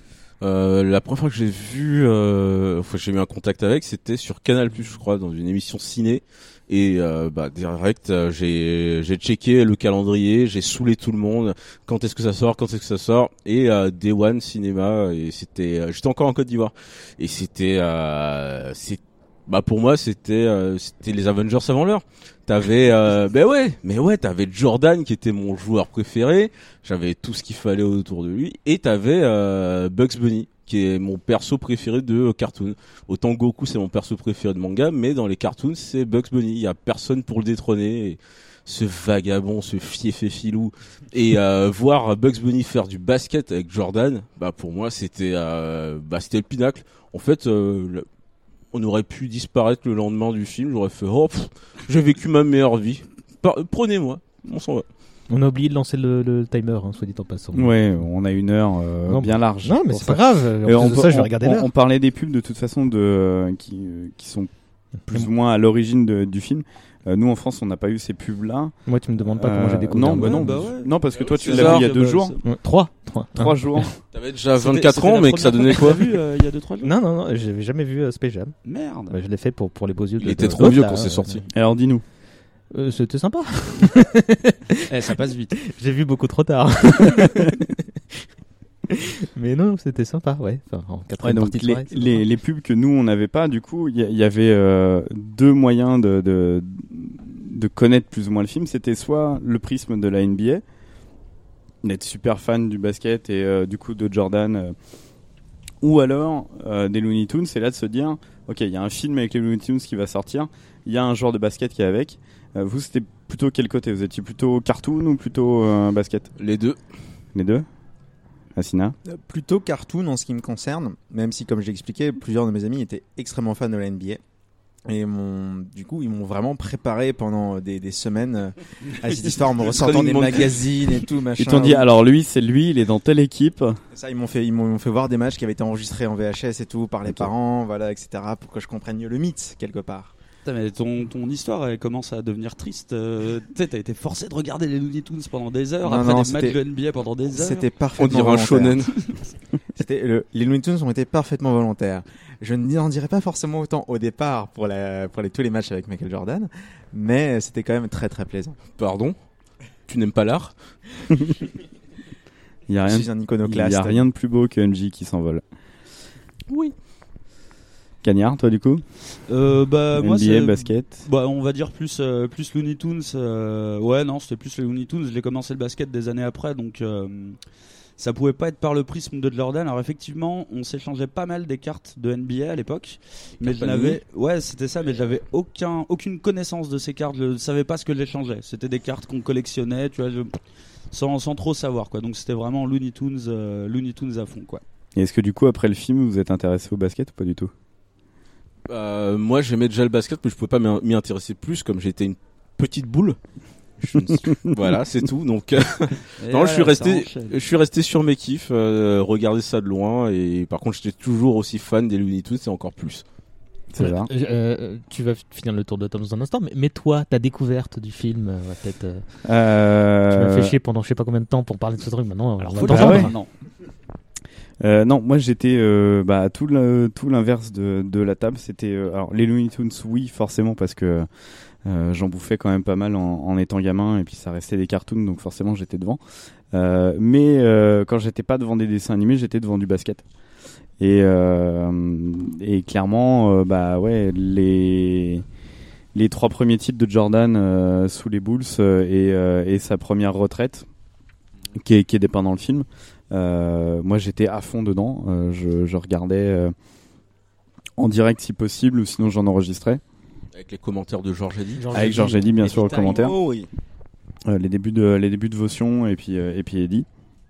Euh, la première fois que j'ai vu, euh, enfin, j'ai eu un contact avec, c'était sur Canal je crois, dans une émission ciné. Et euh, bah, direct, euh, j'ai j'ai checké le calendrier, j'ai saoulé tout le monde. Quand est-ce que ça sort Quand est-ce que ça sort Et euh, Day One Cinéma. Et c'était, euh, j'étais encore en Côte d'Ivoire. Et c'était, euh, c'est- bah pour moi, c'était euh, c'était les Avengers avant l'heure. T'avais, euh, ben ouais, mais ouais, t'avais Jordan qui était mon joueur préféré. J'avais tout ce qu'il fallait autour de lui. Et t'avais euh, Bugs Bunny qui est mon perso préféré de euh, cartoon. Autant Goku c'est mon perso préféré de manga, mais dans les cartoons c'est Bugs Bunny. Il y a personne pour le détrôner. Et ce vagabond, ce fief et filou, et euh, voir Bugs Bunny faire du basket avec Jordan, bah pour moi c'était euh, bah c'était le pinacle. En fait, euh, le- on aurait pu disparaître le lendemain du film. J'aurais fait oh, pff, j'ai vécu ma meilleure vie. Par- Prenez-moi, on s'en va. On a oublié de lancer le, le timer, hein, soit dit en passant. Ouais, on a une heure euh, Non, bien large. non, mais pour c'est pas grave. En Et plus de peut- ça, je vais regarder l'heure. on, on parlait des pubs de toute façon de euh, qui, euh, qui sont plus ou moins à l'origine de- du film. Euh, nous en France, on n'a pas eu ces pubs là. Moi, tu me demandes pas comment j'ai découvert. Non, bah Ouais, non, bah bah- ouais. non, parce que toi, oui, tu c'est l'as ça. vu il y a deux Bah, jours. c'est- Ouais. Trois. Trois. Trois Hein. jours. T'avais déjà C'était- 24 c'était ans, la mais que ça première donnait fois quoi que t'as vu, euh, il y a deux, trois Non, non, non, j'avais jamais vu euh, Space Jam. Merde. Bah, je l'ai fait pour, pour les beaux yeux de Il était de- trop de- vieux là, quand c'est euh, sorti. Alors dis-nous. Euh, C'était sympa. Eh, ça passe vite. J'ai vu beaucoup trop tard. Mais non, c'était sympa, ouais. Enfin, en Ouais, quatrième donc partie de les, soirée, c'est les- les pubs que nous on n'avait pas, du coup, il y, a- il y avait euh, deux moyens de, de, de connaître plus ou moins le film. C'était soit le prisme de la NBA, d'être super fan du basket et euh, du coup de Jordan, euh, ou alors euh, des Looney Tunes, c'est là de se dire, ok, il y a un film avec les Looney Tunes qui va sortir, il y a un joueur de basket qui est avec. Euh, vous, c'était plutôt quel côté Vous étiez plutôt cartoon ou plutôt euh, basket Les deux. Les deux Assina Euh, Plutôt cartoon en ce qui me concerne, même si, comme je l'expliquais, plusieurs de mes amis étaient extrêmement fans de la NBA. Et mon, du coup, ils m'ont vraiment préparé pendant des, des semaines euh, à cette histoire en me ressortant des magazines et tout, machin. Ils t'ont dit, ah. alors lui, c'est lui, il est dans telle équipe. Ça, ils m'ont fait, ils m'ont ils m'ont fait voir des matchs qui avaient été enregistrés en VHS et tout par les parents, voilà, etc., pour que je comprenne mieux le mythe quelque part. Putain, mais ton, ton histoire elle commence à devenir triste. Euh, tu sais, t'as été forcé de regarder les Looney Tunes pendant des heures, Non, après non, des matchs de c'était- NBA pendant des heures. C'était parfaitement volontaire. C'était le- les Looney Tunes ont été parfaitement volontaires. Je n'en dirais pas forcément autant au départ pour la, pour les, tous les matchs avec Michael Jordan, mais c'était quand même très très plaisant. Pardon Tu n'aimes pas l'art Il y a rien, Je suis un Il iconoclaste. y a rien de plus beau que NJ qui s'envole. Oui. Cagnard, toi du coup Euh, bah, NBA, moi, c'est- basket. Bah, on va dire plus, euh, plus Looney Tunes. euh, ouais, non, c'était plus les Looney Tunes. J'ai commencé le basket des années après, donc euh, ça pouvait pas être par le prisme de Jordan. Alors, effectivement, on s'échangeait pas mal des cartes de NBA à l'époque. Mais je Panini. n'avais. Ouais, c'était ça, mais j'avais aucun, aucune connaissance de ces cartes. Je ne savais pas ce que j'échangeais. C'était des cartes qu'on collectionnait, tu vois, je- sans, sans trop savoir, quoi. Donc, c'était vraiment Looney Tunes, euh, Looney Tunes à fond, quoi. Et est-ce que du coup, après le film, vous êtes intéressé au basket ou pas du tout Euh, moi, j'aimais déjà le basket, mais je pouvais pas m'y m'y intéresser plus, comme j'étais une petite boule. Je ne suis- voilà, c'est tout. Donc, euh, Et non, je suis voilà, ça resté, enchaîne. je suis resté sur mes kiffs, euh, regarder ça de loin, et par contre, j'étais toujours aussi fan des Looney Tunes, et encore plus. Euh, euh, tu vas finir le tour de Tom dans un instant, mais, mais toi, ta découverte du film, euh, ouais, peut-être. euh, Euh, Tu m'as fait chier pendant je sais pas combien de temps pour parler de ce truc maintenant. Alors, Bah ouais. Euh, non, moi j'étais euh, bah, à tout le- tout l'inverse de, de la table. C'était euh, alors les Looney Tunes, oui, forcément parce que euh, j'en bouffais quand même pas mal en, en étant gamin et puis ça restait des cartoons, donc forcément j'étais devant. Euh, mais euh, quand j'étais pas devant des dessins animés, j'étais devant du basket. Et, euh, et clairement, euh, bah ouais, les les trois premiers titres de Jordan euh, sous les Bulls euh, et, euh, et sa première retraite qui est, qui est dépeint dans le film. Euh, moi, j'étais à fond dedans. Euh, je, je regardais euh, en direct si possible, ou sinon j'en enregistrais. Avec les commentaires de Georges Eddy. Avec Georges Eddy, bien sûr, au Putain, commentaire. oh oui. Euh, les débuts de les débuts de Votion et puis euh, et puis Eddy.